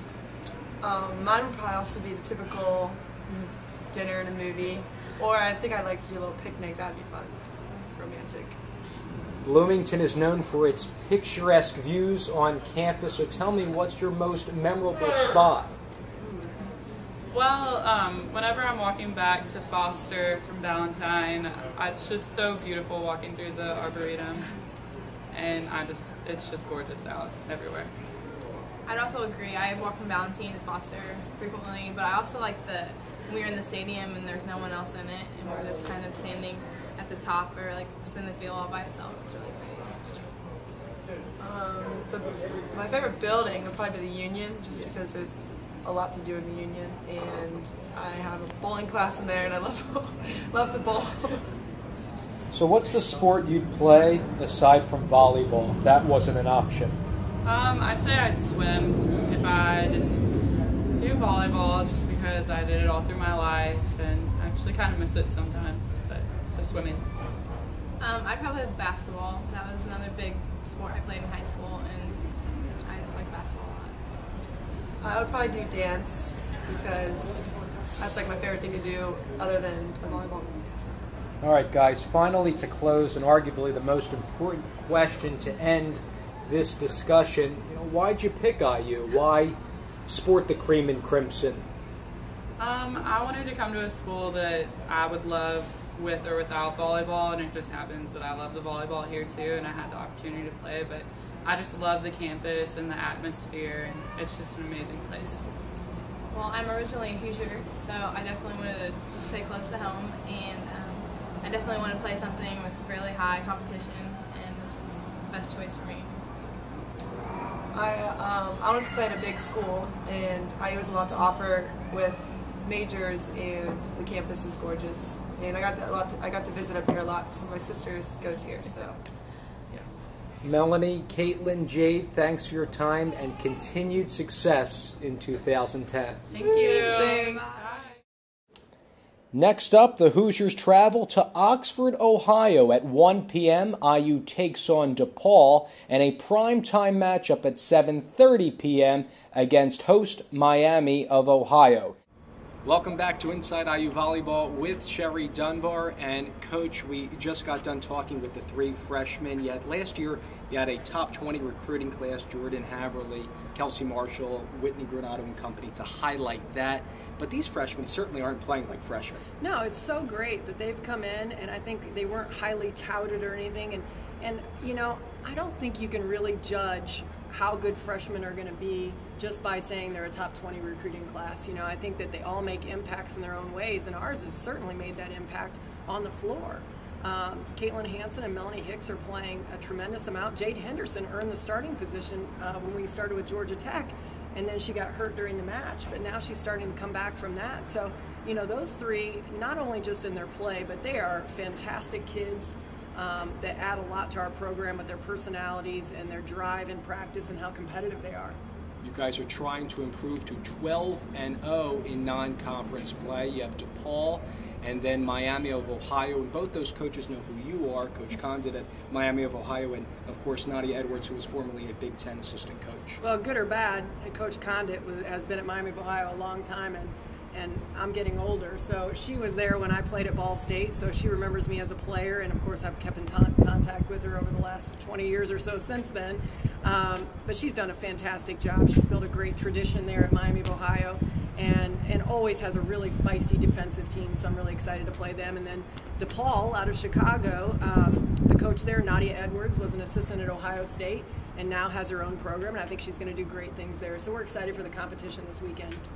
Um, mine would probably also be the typical dinner and a movie, or I think I'd like to do a little picnic. That'd be fun, romantic. Bloomington is known for its picturesque views on campus, so tell me what's your most memorable spot? Well, um, whenever I'm walking back to Foster from Valentine, it's just so beautiful walking through the arboretum, and I just it's just gorgeous out everywhere. I'd also agree. I walk from Valentine to Foster frequently, but I also like the when we're in the stadium and there's no one else in it, and we're just kind of standing at the top or like just in the field all by itself. It's really great. Um, the, my favorite building would probably be the Union, just because there's a lot to do in the Union, and I have a bowling class in there, and I love love to bowl. So, what's the sport you'd play aside from volleyball if that wasn't an option? Um, I'd say I'd swim if I didn't do volleyball, just because I did it all through my life, and I actually kind of miss it sometimes. But so swimming. Um, I'd probably have basketball. That was another big sport I played in high school, and I just like basketball a lot. I would probably do dance because that's like my favorite thing to do, other than play volleyball. So. All right, guys, finally to close, and arguably the most important question to end this discussion. You know, why'd you pick IU? Why sport the cream and crimson? Um, I wanted to come to a school that I would love with or without volleyball, and it just happens that I love the volleyball here too, and I had the opportunity to play. But I just love the campus and the atmosphere, and it's just an amazing place. Well, I'm originally a Hoosier, so I definitely wanted to stay close to home, and um, I definitely want to play something with really high competition, and this is the best choice for me. I um, I wanted to play at a big school, and IU has a lot to offer with majors, and the campus is gorgeous. And I got to, a lot. To, I got to visit up here a lot since my sisters goes here. So, yeah. Melanie, Caitlin, Jade, thanks for your time and continued success in 2010. Thank you. Thanks. Bye. Next up, the Hoosiers travel to Oxford, Ohio at 1 p.m. IU takes on DePaul and a primetime matchup at 7:30 p.m. against host Miami of Ohio. Welcome back to Inside IU Volleyball with Sherry Dunbar and Coach. We just got done talking with the three freshmen. Yet last year you had a top 20 recruiting class: Jordan Haverly, Kelsey Marshall, Whitney Granado and company to highlight that. But these freshmen certainly aren't playing like freshmen. No, it's so great that they've come in, and I think they weren't highly touted or anything. And and you know, I don't think you can really judge how good freshmen are going to be just by saying they're a top 20 recruiting class. You know, I think that they all make impacts in their own ways, and ours has certainly made that impact on the floor. Um, Caitlin Hansen and Melanie Hicks are playing a tremendous amount. Jade Henderson earned the starting position uh, when we started with Georgia Tech, and then she got hurt during the match, but now she's starting to come back from that. So, you know, those three, not only just in their play, but they are fantastic kids um, that add a lot to our program with their personalities and their drive and practice and how competitive they are. You guys are trying to improve to 12 and 0 in non-conference play. You have DePaul and then Miami of Ohio, and both those coaches know who you are. Coach Condit at Miami of Ohio, and of course Nadia Edwards, who was formerly a Big Ten assistant coach. Well, good or bad, Coach Condit has been at Miami of Ohio a long time, and and I'm getting older. So she was there when I played at Ball State, so she remembers me as a player, and of course I've kept in contact with her over the last 20 years or so since then. Um, but she's done a fantastic job. She's built a great tradition there at Miami of Ohio, and and always has a really feisty defensive team. So I'm really excited to play them. And then DePaul out of Chicago, um, the coach there, Nadia Edwards, was an assistant at Ohio State. And now has her own program, and I think she's going to do great things there. So we're excited for the competition this weekend.